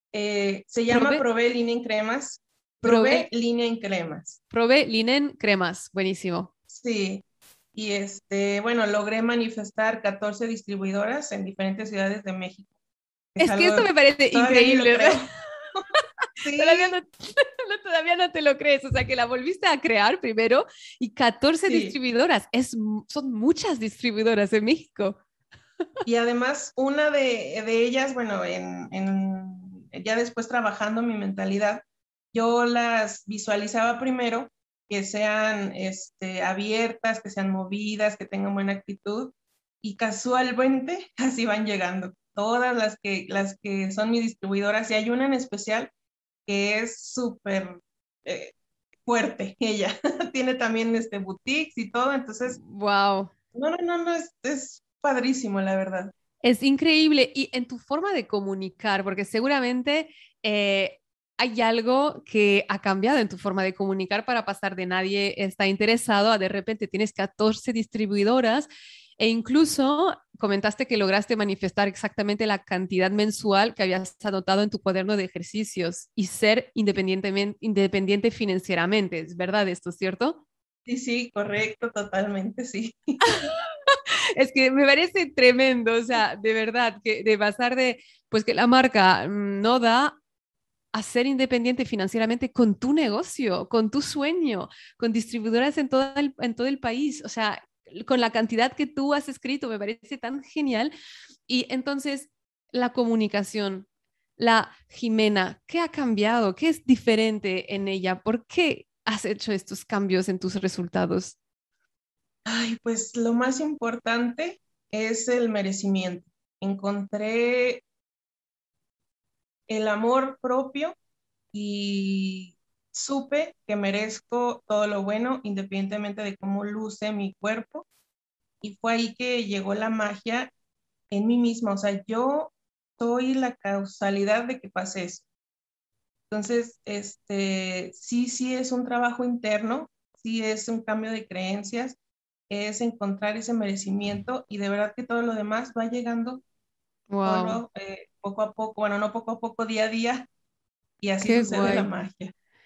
Eh, se llama Prove, en Cremas Probé línea en cremas. Probé linen cremas, buenísimo. Sí, y este, bueno, logré manifestar 14 distribuidoras en diferentes ciudades de México. Es, que esto me parece increíble. sí. todavía no te lo crees, o sea que la volviste a crear primero y 14 distribuidoras, es, son muchas distribuidoras en México. Y además, una de, ellas, bueno, en, ya después trabajando mi mentalidad, yo las visualizaba primero que sean este, abiertas, que sean movidas, que tengan buena actitud y casualmente así van llegando. Todas las que, las que son mis distribuidoras y hay una en especial que es súper eh, fuerte, ella tiene también este boutiques y todo, entonces... Wow. No, no, no, no es, es padrísimo, la verdad. Es increíble. Y en tu forma de comunicar, porque seguramente eh, hay algo que ha cambiado en tu forma de comunicar para pasar de nadie está interesado a de repente tienes 14 distribuidoras e incluso comentaste que lograste manifestar exactamente la cantidad mensual que habías anotado en tu cuaderno de ejercicios y ser independientemente, independiente financieramente. ¿Es verdad esto, cierto? Sí, sí, correcto, totalmente, sí. es que me parece tremendo, o sea, de verdad, que de pasar de, pues que la marca mm, no da a ser independiente financieramente con tu negocio, con tu sueño, con distribuidoras en todo el, en todo el país. O sea, con la cantidad que tú has escrito, me parece tan genial. Y entonces, la comunicación, la Jimena, ¿qué ha cambiado? ¿Qué es diferente en ella? ¿Por qué has hecho estos cambios en tus resultados? Ay, pues lo más importante es el merecimiento. Encontré el amor propio y supe que merezco todo lo bueno independientemente de cómo luce mi cuerpo. Y fue ahí que llegó la magia en mí misma. O sea, yo soy la causalidad de que pase eso. Entonces, este, sí, sí es un trabajo interno, sí es un cambio de creencias, es encontrar ese merecimiento y de verdad que todo lo demás va llegando wow. Eh, poco a poco, bueno, no poco a poco, día a día, y así sucede la magia.